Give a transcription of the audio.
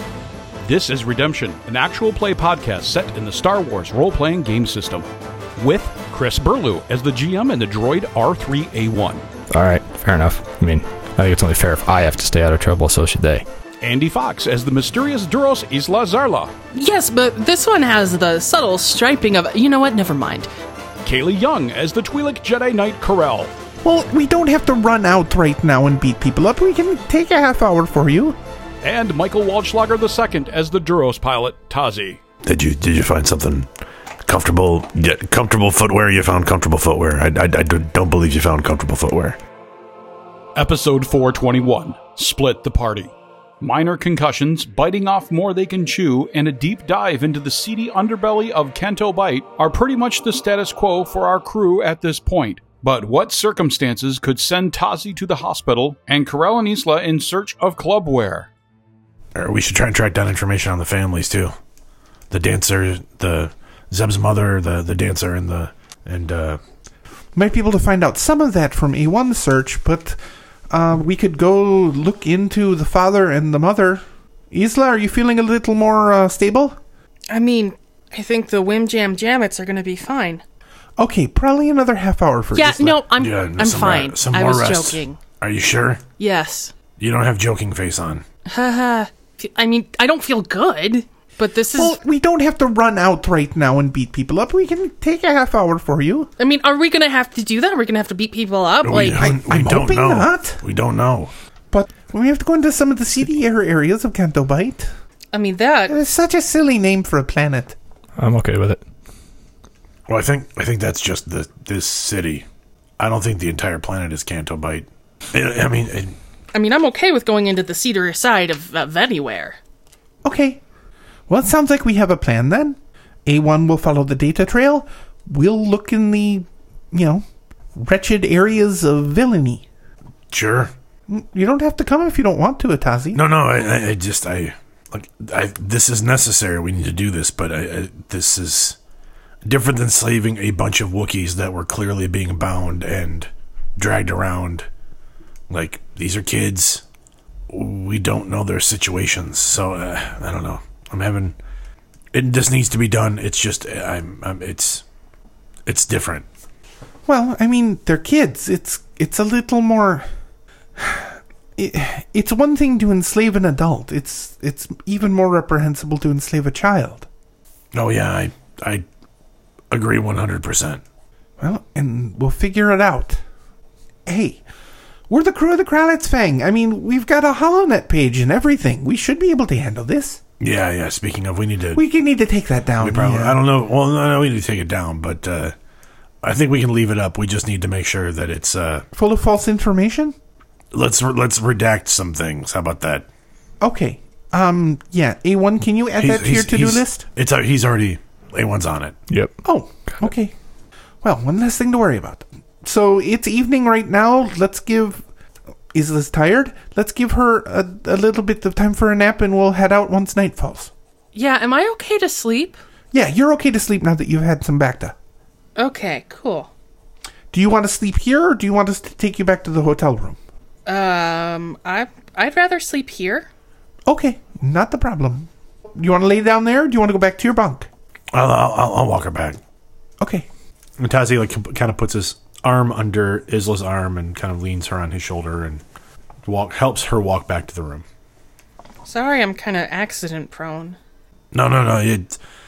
This is Redemption, an actual play podcast set in the Star Wars role playing game system, with Chris Burlew as the GM and the droid R3A1, All right, fair enough. I mean, I think it's only fair if I have to stay out of trouble, so should they. Andy Fox as the mysterious Duros Isla Zarla, Yes, but this one has the subtle striping of. You know what? Never mind. Kaylee Young as the Twi'lek Jedi Knight Corell, Well, we don't have to run out right now and beat people up. We can take a half hour for you. and Michael Walschlager II as the Duros pilot Tazi. Did you did you find something comfortable? Yeah, comfortable footwear. You found comfortable footwear. I, I, I don't believe you found comfortable footwear. Episode 421 Split the Party. Minor concussions, biting off more they can chew, and a deep dive into the seedy underbelly of Kento Bite are pretty much the status quo for our crew at this point. But what circumstances could send Tazi to the hospital and Corell and Isla in search of clubware? Or we should try and track down information on the families too. The dancer, the Zeb's mother, the the dancer, and the and uh, Might be able to find out some of that from A1 search, but uh, we could go look into the father and the mother. Isla, are you feeling a little more uh, stable? I mean, I think the Wim Jam Jammets are going to be fine. Okay, probably another half hour for yeah, Isla. no, I'm yeah, I'm some fine. re- some I more was rest. joking. Are you sure? Yes. You don't have joking face on. Haha. I mean, I don't feel good, but this is. Well, we don't have to run out right now and beat people up. We can take a half hour for you. I mean, are we going to have to do that? Are we going to have to beat people up? we Like, don't, we I'm don't hoping know. not. We don't know. But we have to go into some of the seedy areas of Canto Bight. I mean, that. It's such a silly name for a planet. I'm okay with it. Well, I think I think that's just the this city. I don't think the entire planet is Canto Bite. I I mean, it, I mean, I'm okay with going into the cedar side of, of anywhere. Okay. Well, it sounds like we have a plan then. A1 will follow the data trail. We'll look in the, you know, wretched areas of villainy. Mm, sure. You don't have to come if you don't want to, Atazi. No, no. I, I, I just, I, like, I. This is necessary. We need to do this, but I, I, this is different than slaving a bunch of Wookiees that were clearly being bound and dragged around. Like these are kids. We don't know their situations, so uh, I don't know. I'm having. It just needs to be done. It's just I'm. I'm it's. It's different. Well, I mean, they're kids. It's it's a little more. It, it's one thing to enslave an adult. It's it's even more reprehensible to enslave a child. Oh yeah, I I agree one hundred percent. Well, and we'll figure it out. Hey, we're the crew of the Kralitz Fang. I mean, we've got a HoloNet page and everything. We should be able to handle this. Yeah, yeah. Speaking of, we need to. We can need to take that down. We probably, yeah. I don't know. Well, no, no, we need to take it down, but uh, I think we can leave it up. We just need to make sure that it's. Uh, Full of false information? let's re- let's redact some things. How about that? Okay. Um, yeah. A1, can you add that to your to-do he's- list? It's al- he's already A1's on it. Yep. Oh, okay. Well, one less thing to worry about. So it's evening right now. Let's give. Isla's tired. Let's give her a, a little bit of time for a nap and we'll head out once night falls. Yeah, am I okay to sleep? Yeah, you're okay to sleep now that you've had some Bacta. Okay, cool. Do you want to sleep here, or do you want us to take you back to the hotel room? Um, I I'd rather sleep here. Okay, not the problem. You want to lay down there? Or do you want to go back to your bunk? I'll I'll, I'll- I'll walk her back. Okay. And Tazi like kind of puts his arm under Isla's arm and kind of leans her on his shoulder and walk helps her walk back to the room. Sorry, I'm kind of accident prone. No, no, no. It,